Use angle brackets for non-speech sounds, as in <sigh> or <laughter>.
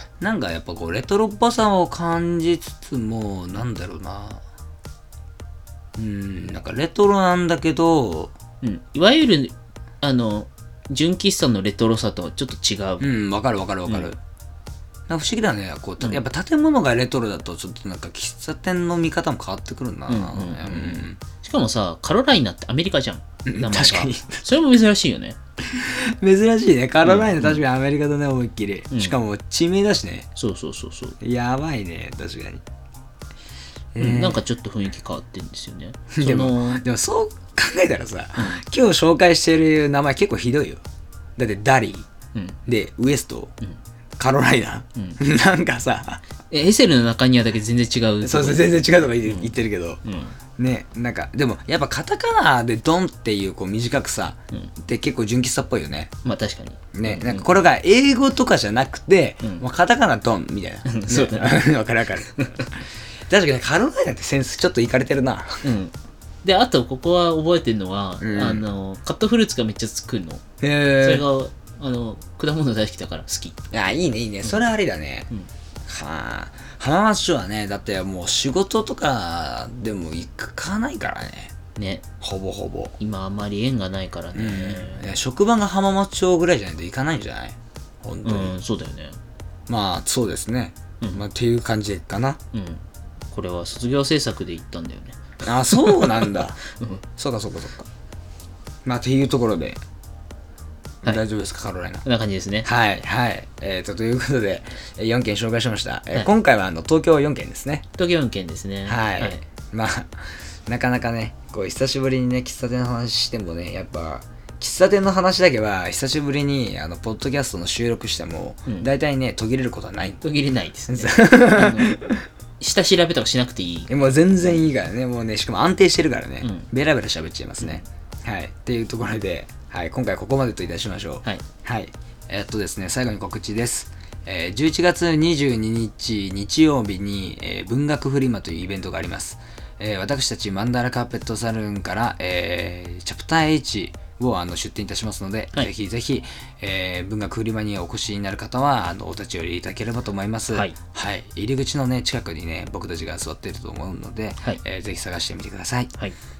なんかやっぱこうレトロっぽさを感じつつもなんだろうなうんなんかレトロなんだけどうん、いわゆる、あの、純喫茶のレトロさとはちょっと違う。うんわかるわかるわかる、うんなんか不思議だねこうたうんやっぱ建物がレトロだとちょっとなんか喫茶店の見方も変わってくるな、うんうんうんしかもさ、カロライナってアメリカじゃん。うん名前が確かにそれも珍しいよね。珍しいねカロライナ確かにアメリカだね思いっきり、うんしかも地名だしねそうそうそうそう。やばいね確かに、うえんーなんかちょっと雰囲気変わってんですよね。そでのも、でもそう考えたらさ、今日紹介してる名前結構ひどいよ。だってダリー、うん、で、ウエスト、うんカロライナ、なんかさ、えエセルの中にはだけ全然違う。そうそう、全然違うとか言って言ってるけど、うん。ね、なんか、でもやっぱカタカナでドンっていうこう短くさ、うんって結構純喫茶っぽいよね。まあ確かに。ね、なんかこれが英語とかじゃなくて、うんもうカタカナドンみたいな。ね <laughs> そうだわかるわかる。確かにカロライナってセンスちょっといかれてるな。うん。で、あと、ここは覚えてるのは、うんあの、カットフルーツがめっちゃ作るの。そへれが、あの、果物大好きだから好き。あいいねいいねそれありだね、うんはあ浜松町はねだってもう仕事とかでも行かないからねね。ほぼほぼ、今、あんまり縁がないからうんね。いや職場が浜松町ぐらいじゃないと行かないんじゃない本う当に、ん、そうだよね。まあそうですね、うんまあ、っていう感じかなうん。これは卒業制作で行ったんだよね。あそうなんだ <laughs> うんそうかそうかそうかまあっていうところで、はい大丈夫ですかカロライナこんな感じですね。はいはい、えー、とということで4件紹介しました、えー今回はあの東京4件ですね東京4件ですね。はい、まあなかなかねこう久しぶりにね喫茶店の話してもねやっぱ喫茶店の話だけは久しぶりにあのポッドキャストの収録しても、うん大体ね途切れることはない途切れないですね。あの下調べとかしなくていい。えもう全然いいからねもうねしかも安定してるからね、うんベラベラ喋っちゃいますね、はいっていうところで、はい、今回ここまでといたしましょうはい。はい。えっとですね、最後に告知です。えー11月22日日曜日に、えー文学フリマというイベントがあります。えー私たちマンダラカーペットサルーンから、えーチャプター H をあの出展いたしますので、はいぜひぜひ、えー文学フリマにお越しになる方はあのお立ち寄りいただければと思います。はいはい、入り口の、ね、近くにね僕たちが座っていると思うので、はいえーぜひ探してみてください。はい。